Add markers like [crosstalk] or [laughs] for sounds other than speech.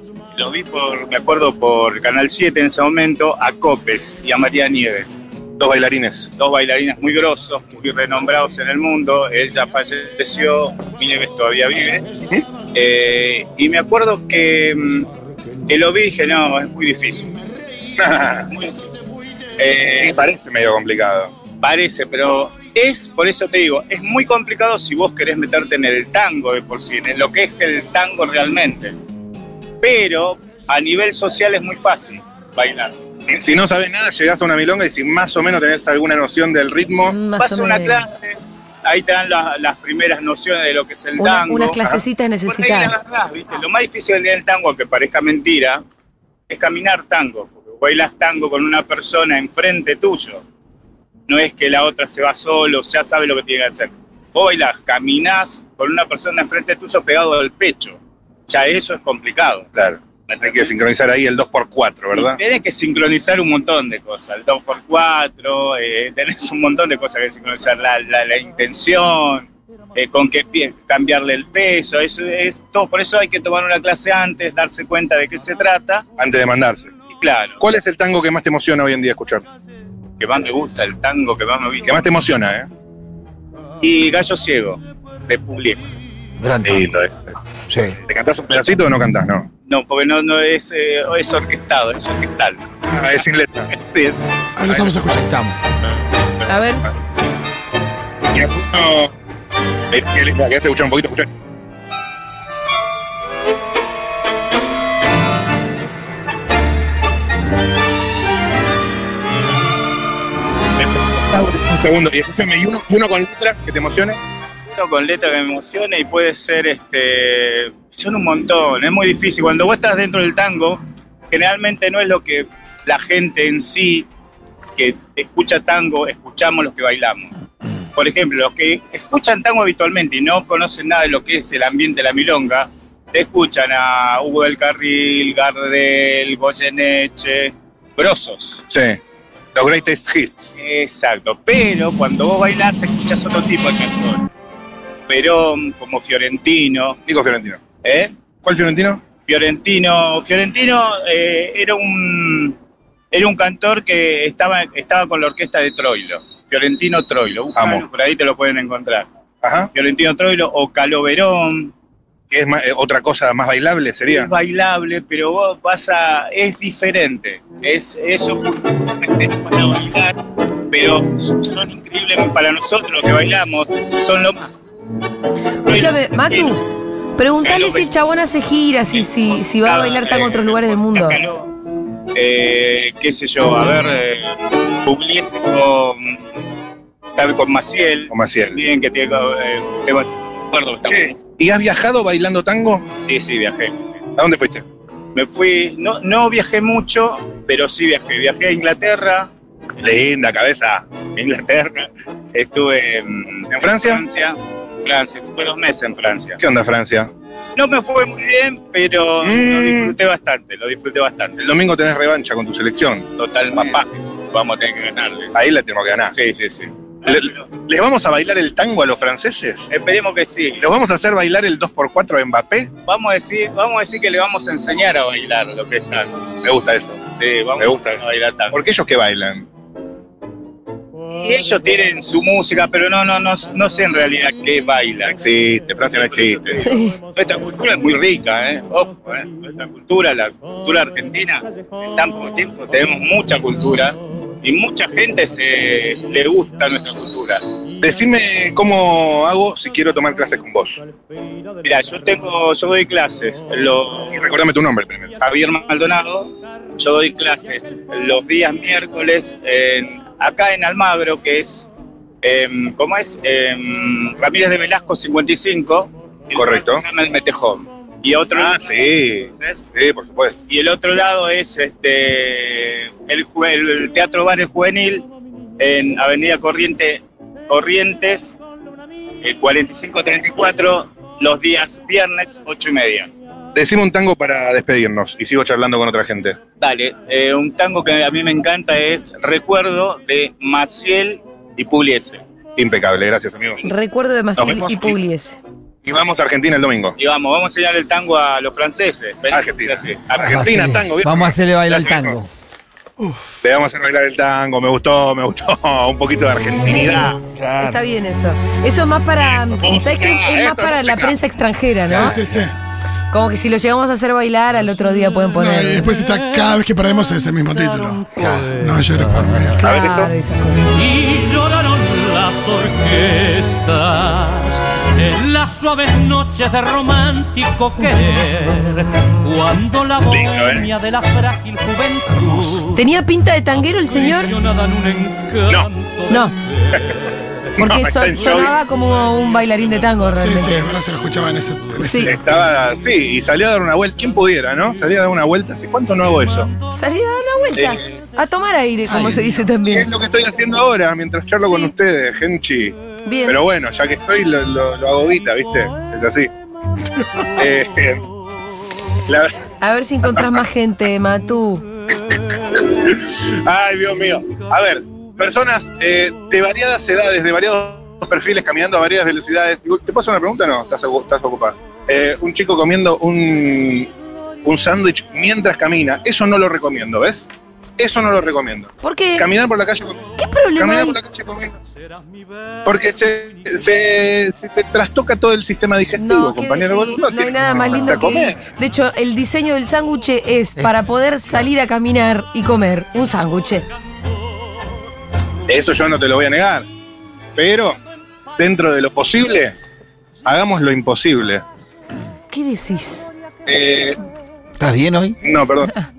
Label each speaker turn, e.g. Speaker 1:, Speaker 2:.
Speaker 1: Lo vi, por, me acuerdo, por Canal 7 en ese momento, a Copes y a María Nieves.
Speaker 2: Dos bailarines.
Speaker 1: Dos bailarines muy grosos, muy renombrados en el mundo. Él ya falleció, Mineves todavía vive. Eh, y me acuerdo que, mm, que lo vi y dije, no, es muy difícil. [laughs] Muy difícil. Eh,
Speaker 2: Me parece medio complicado.
Speaker 1: parece, pero es, por eso te digo, es muy complicado si vos querés meterte en el tango de por sí, en lo que es el tango realmente. Pero a nivel social es muy fácil bailar.
Speaker 2: Si no sabes nada, llegás a una milonga y si más o menos tenés alguna noción del ritmo,
Speaker 3: Mm, Más
Speaker 1: Vas a
Speaker 3: o
Speaker 1: una
Speaker 3: menos.
Speaker 1: clase, ahí te dan la- las primeras nociones de lo que es el
Speaker 3: Una-
Speaker 1: tango.
Speaker 3: unas clasecitas
Speaker 1: Por reglas
Speaker 3: necesitadas.
Speaker 1: largas, ¿viste? Lo más difícil del tango, aunque parezca mentira, es caminar tango. Porque bailas tango con una persona enfrente tuyo. No es que la otra se va solo, ya sabe lo que tiene que hacer. Vos bailás, caminás con una persona enfrente tuyo pegado al pecho. Ya eso es complicado.
Speaker 2: claro,
Speaker 1: ¿me
Speaker 2: hay que
Speaker 1: entendés?
Speaker 2: sincronizar ahí el 2x4, ¿verdad?
Speaker 1: Tenés que sincronizar un montón de cosas, el 2x4, eh, tenés un montón de cosas que sincronizar, la, la- la intención, eh, con qué pie, cambiarle el peso, eso es todo. Por eso hay que tomar una clase antes, darse cuenta de qué se trata,
Speaker 2: Antes de mandarse.
Speaker 1: y claro,
Speaker 2: ¿Cuál es el tango que más te emociona hoy en día escuchar?
Speaker 1: que más me gusta, el tango que más me
Speaker 2: Que
Speaker 1: gusta.
Speaker 2: más te emociona, ¿eh?
Speaker 1: Y Gallo Ciego, de Pugliese.
Speaker 4: Gran tango.
Speaker 2: Lindo, ¿eh?
Speaker 4: Sí.
Speaker 2: ¿Te cantás un pedacito o no cantás? No.
Speaker 1: No, porque no, no es, eh, es orquestado, es orquestal.
Speaker 2: Ah, es sin letra.
Speaker 1: [laughs] Sí, es.
Speaker 5: Ahora estamos escuchando.
Speaker 4: Estamos.
Speaker 3: A ver,
Speaker 2: Y alguno- Eh, que le- que hace escuchar un poquito, escuchar. Un segundo, y escúchame, y uno, y uno con letra que te emocione.
Speaker 1: Uno con letra que me emocione y puede ser este son un montón es muy difícil cuando vos estás dentro del tango generalmente no es lo que la gente en sí que escucha tango escuchamos los que bailamos por ejemplo los que escuchan tango habitualmente y no conocen nada de lo que es el ambiente de la milonga te escuchan a Hugo del Carril Gardel Goyeneche grosos
Speaker 2: Sí. Los greatest hits.
Speaker 1: Exacto, pero cuando vos bailás escuchas otro tipo de cantor. Perón, como Fiorentino,
Speaker 2: Nico Fiorentino.
Speaker 1: ¿eh?
Speaker 2: ¿Cuál Fiorentino?
Speaker 1: Fiorentino, Fiorentino eh, era un era un cantor que estaba estaba con la orquesta de Troilo, Fiorentino Troilo, búscalo,
Speaker 2: Amo.
Speaker 1: por ahí te lo pueden encontrar.
Speaker 2: Ajá.
Speaker 1: Fiorentino Troilo o Caloverón,
Speaker 2: Que es más- eh, otra cosa más bailable, sería.
Speaker 1: es bailable, pero vos vas a. es diferente. Es eso [laughs] para bailar, pero son son increíbles para nosotros los que bailamos, son lo más.
Speaker 3: escúchame,
Speaker 1: Pero-
Speaker 3: Matu, preguntale
Speaker 1: Pero-
Speaker 3: si el chabón hace giras, si, si, si va a bailar tan en otros
Speaker 1: Eh,
Speaker 3: lugares del mundo.
Speaker 1: acá no. Eh, qué sé yo, a ver, eh, Pugliese con. tal- con Maciel,
Speaker 2: O Maciel.
Speaker 1: bien que tiene. eh, tema- Acuerdo, está
Speaker 2: Che, ¿Y has viajado bailando tango?
Speaker 1: bueno. Sí, sí, viajé.
Speaker 2: ¿A dónde fuiste?
Speaker 1: Me fui, no, no viajé mucho, pero sí viajé. Viajé a Inglaterra,
Speaker 2: Linda cabeza.
Speaker 1: Inglaterra. Estuve en,
Speaker 2: ¿En Francia?
Speaker 1: Francia, Francia. Estuve dos meses en Francia.
Speaker 2: ¿Qué onda, Francia?
Speaker 1: No me fue muy bien, pero lo
Speaker 2: Mm.
Speaker 1: disfruté bastante, lo disfruté bastante.
Speaker 2: El domingo tenés revancha con tu selección.
Speaker 1: Total papá, vamos a tener que ganarle.
Speaker 2: Ahí la tenemos que ganar.
Speaker 1: Sí, sí, sí.
Speaker 2: Le- ¿Les vamos a bailar el tango a los franceses?
Speaker 1: Esperemos que sí.
Speaker 2: ¿Los vamos a hacer bailar el 2x4 a Mbappé?
Speaker 1: Vamos a decir, vamos a decir que le vamos a enseñar a bailar lo que está.
Speaker 2: Me gusta eso.
Speaker 1: Sí, vamos
Speaker 2: Me gusta.
Speaker 1: a bailar tango.
Speaker 2: Porque ellos que bailan.
Speaker 1: Y ellos tienen su música, pero no, no, no, no sé en realidad qué baila.
Speaker 2: Existe, Francia no existe.
Speaker 3: Sí.
Speaker 1: Nuestra cultura es muy rica, ¿eh? Ojo, ¿eh? Nuestra cultura, la cultura argentina, en tan poco tiempo tenemos mucha cultura y mucha gente se le gusta nuestra cultura.
Speaker 2: Decime cómo hago si quiero tomar clases con vos.
Speaker 1: Mira, yo tengo, yo doy clases, lo,
Speaker 2: Y recordame tu nombre primero.
Speaker 1: Javier Maldonado, yo doy clases los días miércoles en- acá en Almagro, que es, em, ¿cómo es? Em, Ramírez de Velasco 55. y
Speaker 2: Correcto. Ah,
Speaker 1: Se llama el Metejón. Y otro
Speaker 2: Sí,
Speaker 1: ¿ves?
Speaker 2: sí, por supuesto.
Speaker 1: y el otro lado es este el, ju- el Teatro Bares Juvenil en Avenida Corriente, Corrientes, eh, el 4534, los días viernes, 8 y media.
Speaker 2: Decime un tango para despedirnos y sigo charlando con otra gente.
Speaker 1: Dale, eh, un tango que a mí me encanta es Recuerdo de Maciel y Puliese.
Speaker 2: Impecable, gracias, amigo.
Speaker 3: Recuerdo de Maciel
Speaker 2: vemos.
Speaker 3: y Pugliese.
Speaker 2: Y vamos a Argentina el domingo.
Speaker 1: Y vamos, vamos a enseñar el tango a los franceses. Vení,
Speaker 2: Argentina.
Speaker 1: sí.
Speaker 2: Argentina,
Speaker 4: Vamos a hacerle-
Speaker 2: tango, bien.
Speaker 4: Vamos a hacerle bailar el
Speaker 2: Gracias,
Speaker 4: tango.
Speaker 2: Le vamos a hacer bailar el tango, me gustó, me gustó. [laughs] Un poquito de argentinidad.
Speaker 3: Está bien eso. Eso es más para. mm,
Speaker 2: Música,
Speaker 3: ¿Sabes qué? Es
Speaker 2: esto
Speaker 3: más
Speaker 2: es
Speaker 3: para la
Speaker 2: música.
Speaker 3: prensa extranjera, ¿no?
Speaker 5: Sí, sí, sí.
Speaker 3: Como que si lo llegamos a hacer bailar, al otro día pueden
Speaker 5: No, y
Speaker 3: poner.
Speaker 5: después está cada vez que perdemos ese mismo título. No llores por mí.
Speaker 3: Claro, esas cosas.
Speaker 6: y lloraron las orquestas en las suaves noches de romántico querer cuando la
Speaker 2: Lindo, ¿eh?
Speaker 6: bohemia de la frágil juventud
Speaker 3: ¿Tenía pinta de tanguero el señor?
Speaker 6: aprisionada en un encanto de
Speaker 3: No.
Speaker 6: querer.
Speaker 2: No,
Speaker 3: Porque
Speaker 2: está
Speaker 3: son-
Speaker 2: en show.
Speaker 3: sonaba como un bailarín de tango
Speaker 5: Sí, sí,
Speaker 3: realmente.
Speaker 5: ahora se lo escuchaba en ese. en ese-
Speaker 3: Sí.
Speaker 2: Estaba, sí, y salió a dar una vuelta. ¿Quién pudiera, no? Salió a dar una vuelta. ¿Hace cuánto no hago eso?
Speaker 3: Salí a dar una
Speaker 2: Eh,
Speaker 3: vuelta. A tomar aire, como se dice
Speaker 2: ¿Qué es
Speaker 3: también.
Speaker 2: lo que estoy haciendo ahora mientras charlo
Speaker 3: Sí.
Speaker 2: con ustedes, Genchi?
Speaker 3: Bien.
Speaker 2: Pero bueno, ya que estoy, lo, lo- lo hago guita, ¿viste? Es así. Eh, eh, la-
Speaker 3: A ver si encontrás más gente, Matú.
Speaker 2: ay, Dios mío. A ver, personas eh, de variadas edades, de variados perfiles, caminando a varias velocidades. Digo, ¿Te puedo hacer una pregunta o no? ¿Estás, ocu- estás ocupada? Eh, un chico comiendo un, un sándwich mientras camina. Eso no lo recomiendo, ¿ves? Eso no lo recomiendo.
Speaker 3: ¿Por qué?
Speaker 2: Caminar por la calle comiendo.
Speaker 3: ¿Qué problema
Speaker 2: Caminar
Speaker 3: hay?
Speaker 2: por la calle comiendo. Porque se, se, se te trastoca todo el sistema digestivo,
Speaker 3: No, ¿qué
Speaker 2: compañero.
Speaker 3: decís?
Speaker 2: Vos no
Speaker 3: no hay
Speaker 2: tienes
Speaker 3: nada más
Speaker 2: ganas
Speaker 3: lindo
Speaker 2: de
Speaker 3: que.
Speaker 2: comer.
Speaker 3: De hecho, el diseño del sándwich es para poder salir a caminar y comer un sándwich.
Speaker 2: Eso yo no te lo voy a negar. Pero, dentro de lo posible, hagamos lo imposible.
Speaker 3: ¿Qué decís?
Speaker 2: Eh,
Speaker 4: ¿Estás bien hoy?
Speaker 2: no, perdón.